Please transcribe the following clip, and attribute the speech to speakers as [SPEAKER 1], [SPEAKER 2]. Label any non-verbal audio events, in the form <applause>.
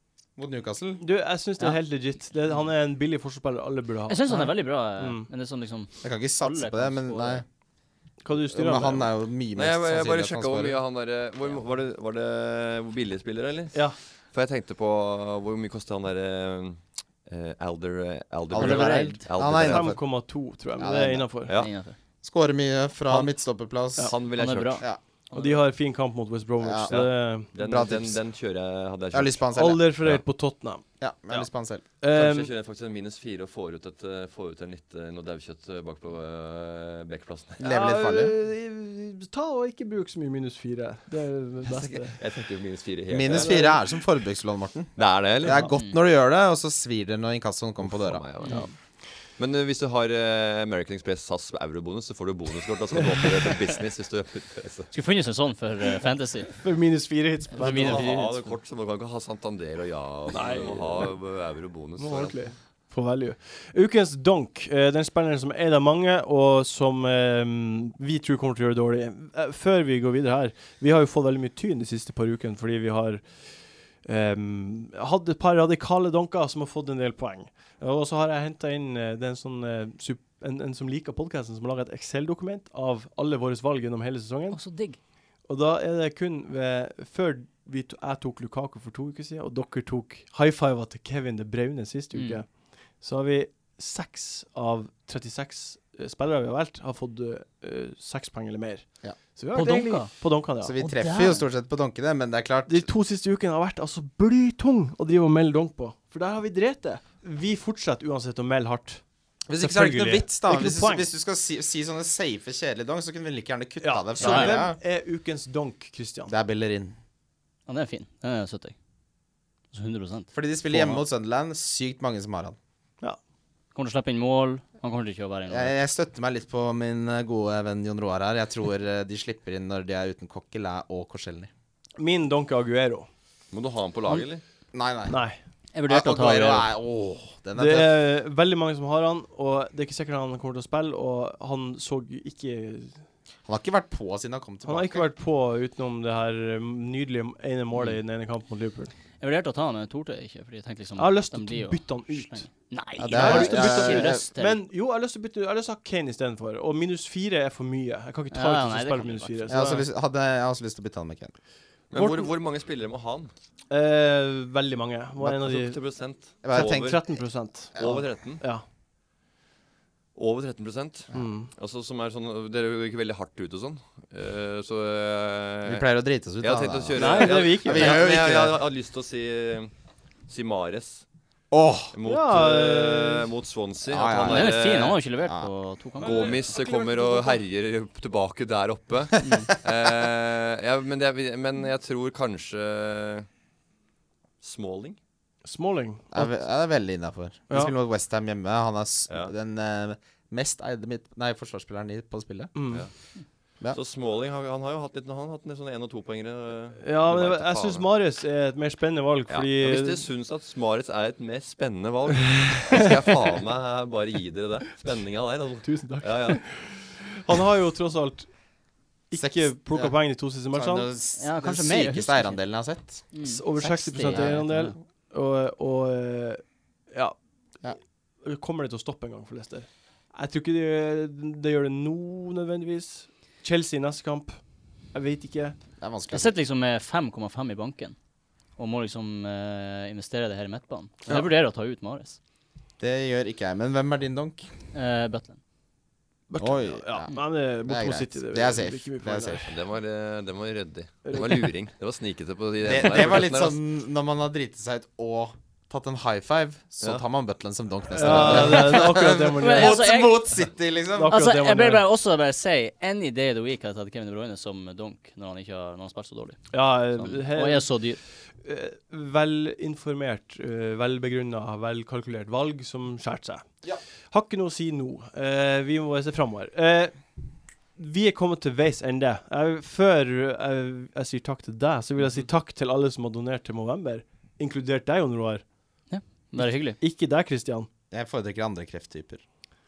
[SPEAKER 1] mot Newcastle.
[SPEAKER 2] Du, jeg syns det
[SPEAKER 3] Ja.
[SPEAKER 2] er helt legit. Det, han er en billig forsvarsspiller alle burde ha.
[SPEAKER 3] Jeg syns han er veldig bra, eh,
[SPEAKER 2] Mm.
[SPEAKER 3] men det er sånn liksom
[SPEAKER 1] Jeg kan ikke satse
[SPEAKER 3] Alle
[SPEAKER 1] på det,
[SPEAKER 3] kan
[SPEAKER 1] men
[SPEAKER 3] score.
[SPEAKER 1] nei.
[SPEAKER 2] Hva du styrer
[SPEAKER 1] Men han
[SPEAKER 2] med?
[SPEAKER 1] er jo mye
[SPEAKER 4] Nei,
[SPEAKER 1] mer
[SPEAKER 4] jeg, jeg bare
[SPEAKER 1] sannsynlig at han
[SPEAKER 4] sjekka hvor mye
[SPEAKER 1] skårer.
[SPEAKER 4] han derre hvor, Var det, var det billigspiller, eller?
[SPEAKER 2] Ja.
[SPEAKER 4] For jeg tenkte på eh, hvor mye koster han derre eh, Alder Alder
[SPEAKER 1] Alderweireld. Han er
[SPEAKER 4] Alderweireld.
[SPEAKER 1] innenfor.
[SPEAKER 2] 5,2, tror jeg.
[SPEAKER 1] Ja,
[SPEAKER 2] Men det
[SPEAKER 1] det
[SPEAKER 2] er
[SPEAKER 1] er
[SPEAKER 2] innafor.
[SPEAKER 4] Ja.
[SPEAKER 3] innenfor.
[SPEAKER 1] Skårer mye fra
[SPEAKER 4] Han-
[SPEAKER 1] midtstopperplass.
[SPEAKER 4] Han ville
[SPEAKER 3] Han
[SPEAKER 4] jeg
[SPEAKER 3] er
[SPEAKER 4] kjørt.
[SPEAKER 3] bra.
[SPEAKER 1] Ja.
[SPEAKER 2] Og de har fin kamp mot West Bromwich.
[SPEAKER 1] Ja.
[SPEAKER 2] Så det
[SPEAKER 4] Den,
[SPEAKER 1] Bra
[SPEAKER 4] den,
[SPEAKER 1] tips.
[SPEAKER 4] den kjører jeg hadde jeg
[SPEAKER 1] Jeg har
[SPEAKER 4] kjørt.
[SPEAKER 1] lyst på han
[SPEAKER 2] er
[SPEAKER 1] selv. jeg.
[SPEAKER 2] alder for høyt på Tottenham.
[SPEAKER 1] Ja, jeg har lyst på han selv.
[SPEAKER 4] Kanskje jeg
[SPEAKER 2] Um,
[SPEAKER 4] kjører faktisk en minus fire og får ut, et, eh, får ut en litt, eh, noe daukjøtt eh, bak på uh, bekkplassen.
[SPEAKER 1] Lever litt farlig.
[SPEAKER 2] øh, ta og ikke bruk så mye minus fire. Det er det beste.
[SPEAKER 4] <laughs> Jeg tenkte jo minus fire helt.
[SPEAKER 1] Minus fire er som forbrukslån, Morten.
[SPEAKER 4] Det er det,
[SPEAKER 1] Det
[SPEAKER 4] eller?
[SPEAKER 1] er godt når du gjør det, og så svir det når inkassoen kommer på døra.
[SPEAKER 4] Faen meg, ja. Men eh, hvis du har eh, American Express SAS med eurobonus, så får du bonuskort. Da skal du åpne det til business hvis du <laughs>
[SPEAKER 3] Skulle funnet seg sånn for eh, fantasy.
[SPEAKER 2] For minus fire hits. på
[SPEAKER 3] For
[SPEAKER 2] hver
[SPEAKER 3] Altså, minus
[SPEAKER 2] mål.
[SPEAKER 3] fire.
[SPEAKER 4] ha det kort, så må du kan ikke ha Santander og ja. og sånn. Du må ha eurobonus.
[SPEAKER 2] Nå ordentlig. På value. Ukens donk. eh, Den spilleren som er eid av mange, og som eh, vi tror kommer til å gjøre det dårlig. Eh, Før vi går videre her Vi har jo fått veldig mye tyn de siste par ukene fordi vi har ehm, hatt et par radikale donker som har fått en del poeng. Og så har jeg henta inn eh, det er en, sånn, eh, sup- en, en som liker podkasten, som har laga et Excel-dokument av alle våre valg gjennom hele sesongen.
[SPEAKER 3] Å, så digg.
[SPEAKER 2] Og da er det kun ved, før vi to, jeg tok Lukaku for to uker siden, og dere tok high-fiva til Kevin De Braune sist
[SPEAKER 3] Mm.
[SPEAKER 2] uke, så har vi seks av 36 spillere vi har valgt, har fått eh, seks poeng eller mer.
[SPEAKER 1] Ja.
[SPEAKER 2] Så vi har
[SPEAKER 3] På
[SPEAKER 2] vært egentlig-
[SPEAKER 3] donka.
[SPEAKER 2] På donkene,
[SPEAKER 1] Så
[SPEAKER 2] ja.
[SPEAKER 1] vi
[SPEAKER 3] Og
[SPEAKER 1] treffer
[SPEAKER 3] der.
[SPEAKER 1] jo stort sett på donkene, men det er klart
[SPEAKER 2] De to siste ukene har vært altså blytung å drive og melde donk på, for der har vi drept det. Vi fortsetter uansett å melde hardt.
[SPEAKER 1] Hvis ikke så er det ikke noe
[SPEAKER 2] Selvfølgelig.
[SPEAKER 1] vits,
[SPEAKER 2] Det
[SPEAKER 1] da.
[SPEAKER 2] er ikke
[SPEAKER 1] Hvis
[SPEAKER 2] noe
[SPEAKER 1] du,
[SPEAKER 2] poeng.
[SPEAKER 1] hvis du skal si, si sånne safe, kjedelige dong, så kunne vi like gjerne kutta det. sånn,
[SPEAKER 2] Så
[SPEAKER 3] Ja,
[SPEAKER 2] hvem
[SPEAKER 3] ja,
[SPEAKER 2] er ukens donk, Christian?
[SPEAKER 1] Det er Bellerin.
[SPEAKER 3] Ja, den er fin. Den er 70. Altså 100
[SPEAKER 1] Fordi de spiller hjemme mot Sunderland. Sykt mange som har han.
[SPEAKER 3] Kommer til å slippe inn mål. Han kommer til ikke å være
[SPEAKER 1] Jeg,
[SPEAKER 3] inne.
[SPEAKER 1] jeg støtter meg litt på min eh, gode venn Jon Roar her. Jeg tror eh, de slipper inn når de er uten Coquelin og Korselny.
[SPEAKER 2] Min donk er Aguero.
[SPEAKER 4] Må du ha den på laget, eller?
[SPEAKER 1] Nei, nei.
[SPEAKER 2] Nei.
[SPEAKER 3] Jeg vurderte å ta
[SPEAKER 1] Aguero
[SPEAKER 3] det.
[SPEAKER 1] er Åh, den er
[SPEAKER 2] Det
[SPEAKER 1] tøff.
[SPEAKER 2] er veldig mange som har han, og det er ikke sikkert han kommer til å spille. Og han så ikke
[SPEAKER 1] Han har ikke vært på siden han kom
[SPEAKER 2] Han har ikke
[SPEAKER 1] tilbake.
[SPEAKER 2] vært på utenom det her um, nydelige ene målet i den ene kampen mot Liverpool.
[SPEAKER 3] Jeg vurderte å ta han, men jeg torde ikke. Fordi jeg tenkte liksom
[SPEAKER 2] Jeg har lyst
[SPEAKER 3] Mm. de
[SPEAKER 2] til
[SPEAKER 3] blir
[SPEAKER 2] å
[SPEAKER 3] jo
[SPEAKER 2] bytte han ut.
[SPEAKER 3] sleng- Nei,
[SPEAKER 1] Ja, det
[SPEAKER 3] jeg har
[SPEAKER 2] er-
[SPEAKER 3] lyst til å bytte
[SPEAKER 2] jeg-
[SPEAKER 3] til
[SPEAKER 2] jeg-
[SPEAKER 3] røst til.
[SPEAKER 2] Men jo, jeg har lyst til å bytte Jeg har lyst til å ha Kane istedenfor. Og minus fire er for mye. Jeg kan ikke ta ut en
[SPEAKER 3] Ja, nei,
[SPEAKER 2] som
[SPEAKER 3] det
[SPEAKER 2] spiller
[SPEAKER 3] kan
[SPEAKER 2] minus
[SPEAKER 3] du
[SPEAKER 2] fire.
[SPEAKER 1] Jeg har, også
[SPEAKER 2] Så,
[SPEAKER 1] lyst, hadde, jeg har også lyst til å bytte han med Ken.
[SPEAKER 4] Men hvor,
[SPEAKER 2] Morten-
[SPEAKER 4] hvor mange spillere må ha han?
[SPEAKER 2] eh, veldig mange. Var en av de
[SPEAKER 4] 80
[SPEAKER 1] bare
[SPEAKER 4] over,
[SPEAKER 1] tenker-
[SPEAKER 2] 13
[SPEAKER 4] over 13
[SPEAKER 2] Ja.
[SPEAKER 4] Over 13
[SPEAKER 2] Mm.
[SPEAKER 4] Altså som er sånn Dere gikk veldig hardt ut og sånn. Eh, så eh,
[SPEAKER 1] Vi pleier å drite oss ut.
[SPEAKER 4] Jeg har
[SPEAKER 1] da,
[SPEAKER 4] tenkt å
[SPEAKER 1] da.
[SPEAKER 4] kjøre
[SPEAKER 2] Nei, det er vi ikke.
[SPEAKER 4] Jeg,
[SPEAKER 1] Vi
[SPEAKER 4] jeg,
[SPEAKER 1] gjør jo
[SPEAKER 4] jeg, jeg,
[SPEAKER 1] ikke det.
[SPEAKER 4] har lyst til å si Si Mares
[SPEAKER 1] Åh,
[SPEAKER 4] mot,
[SPEAKER 2] Ja,
[SPEAKER 4] eh,
[SPEAKER 2] eh,
[SPEAKER 4] mot Swansea.
[SPEAKER 1] ja, ja.
[SPEAKER 4] At
[SPEAKER 3] Den er
[SPEAKER 4] eh,
[SPEAKER 3] fin. Han har jo ikke levert
[SPEAKER 1] ja.
[SPEAKER 3] på to kamper.
[SPEAKER 4] Gomis kommer og herjer tilbake der oppe. Eh, ja, men, det, er- men jeg tror kanskje Smalling.
[SPEAKER 2] Smalling.
[SPEAKER 1] jeg er ve- jeg er veldig innafor. Vi
[SPEAKER 2] Ja.
[SPEAKER 1] spiller mot Westham hjemme. Han er s
[SPEAKER 4] Ja.
[SPEAKER 1] den eh, mest eide midt... Nei, forsvarsspilleren i- på spillet.
[SPEAKER 2] Mm.
[SPEAKER 4] Ja.
[SPEAKER 1] Ja.
[SPEAKER 4] Så Smalling han, han har jo hatt litt Han har hatt litt sånn én- og topoengere. eh,
[SPEAKER 2] Ja, men
[SPEAKER 4] det
[SPEAKER 2] jeg,
[SPEAKER 4] vet
[SPEAKER 2] jeg
[SPEAKER 4] faen.
[SPEAKER 2] syns Marius er et mer spennende valg,
[SPEAKER 4] Ja.
[SPEAKER 2] fordi
[SPEAKER 4] og Hvis dere syns at Smares er et mer spennende valg, så skal jeg faen meg bare gi dere det. Spenninga der. Altså.
[SPEAKER 2] Tusen takk.
[SPEAKER 4] Ja, ja.
[SPEAKER 2] Han har jo tross alt ikke
[SPEAKER 1] Seks-
[SPEAKER 2] plukka
[SPEAKER 1] ja.
[SPEAKER 2] poeng de to siste
[SPEAKER 1] Så han er
[SPEAKER 2] matchene.
[SPEAKER 1] jo s-
[SPEAKER 3] Ja,
[SPEAKER 1] den
[SPEAKER 3] kanskje mer, jeg
[SPEAKER 1] sykeste
[SPEAKER 3] husker ikke.
[SPEAKER 1] eierandelen jeg har sett.
[SPEAKER 2] S- Over 60
[SPEAKER 3] 60, Mm, ja.
[SPEAKER 2] eierandel. Og, og eh, ja.
[SPEAKER 1] Ja.
[SPEAKER 2] Kommer det til å stoppe en gang for Leicester? Jeg tror ikke det, det gjør det nå, nødvendigvis. Chelsea neste kamp. Jeg vet ikke.
[SPEAKER 1] Det er vanskelig.
[SPEAKER 3] Jeg sitter liksom med 5,5 i banken og må liksom eh, investere det her i midtbanen. Så
[SPEAKER 2] Ja.
[SPEAKER 3] jeg vurderer å ta ut Mares.
[SPEAKER 1] Det gjør ikke jeg. Men hvem er din donk?
[SPEAKER 3] Uh, Butland.
[SPEAKER 1] Oi,
[SPEAKER 2] Ja,
[SPEAKER 1] ja.
[SPEAKER 2] men det er
[SPEAKER 1] Det er
[SPEAKER 2] borte mot
[SPEAKER 1] greit.
[SPEAKER 2] City.
[SPEAKER 1] Det er
[SPEAKER 2] blir
[SPEAKER 1] safe.
[SPEAKER 2] ikke mye
[SPEAKER 1] Det er
[SPEAKER 2] poeng der.
[SPEAKER 1] safe.
[SPEAKER 4] Den var, eh, den var ryddig. Den var luring. Det var snikete på de
[SPEAKER 1] Det, det var litt sånn når man har driti seg ut og tatt en high five, så
[SPEAKER 4] Ja.
[SPEAKER 1] tar man Butland som donk neste
[SPEAKER 2] Ja,
[SPEAKER 1] gang.
[SPEAKER 2] det er det er akkurat det man
[SPEAKER 3] <laughs> Men
[SPEAKER 2] gjør.
[SPEAKER 3] altså,
[SPEAKER 1] Mot,
[SPEAKER 3] jeg-
[SPEAKER 1] mot City, liksom.
[SPEAKER 2] Akkurat
[SPEAKER 3] Altså,
[SPEAKER 2] det
[SPEAKER 3] jeg
[SPEAKER 2] man
[SPEAKER 3] vil
[SPEAKER 2] gjør.
[SPEAKER 3] bare også bare si any day of the week har jeg tatt Kevin De Bruyne som donk når han ikke har, når han har spilt så dårlig.
[SPEAKER 2] Ja,
[SPEAKER 3] Sånn.
[SPEAKER 2] he-
[SPEAKER 3] Og er så dyr.
[SPEAKER 2] eh, velinformert, eh, velbegrunna, velkalkulert valg som skjærte seg.
[SPEAKER 1] Ja.
[SPEAKER 2] Har ikke noe å si nå. Eh, vi må se framover. Eh, vi er kommet til veis ende. Jeg- før eh, jeg sier takk til deg, så vil jeg si takk til alle som har donert til Movember. Inkludert deg, Jon Roar.
[SPEAKER 3] Bare hyggelig.
[SPEAKER 2] Ikke deg, Christian.
[SPEAKER 1] Jeg foretrekker andre krefttyper.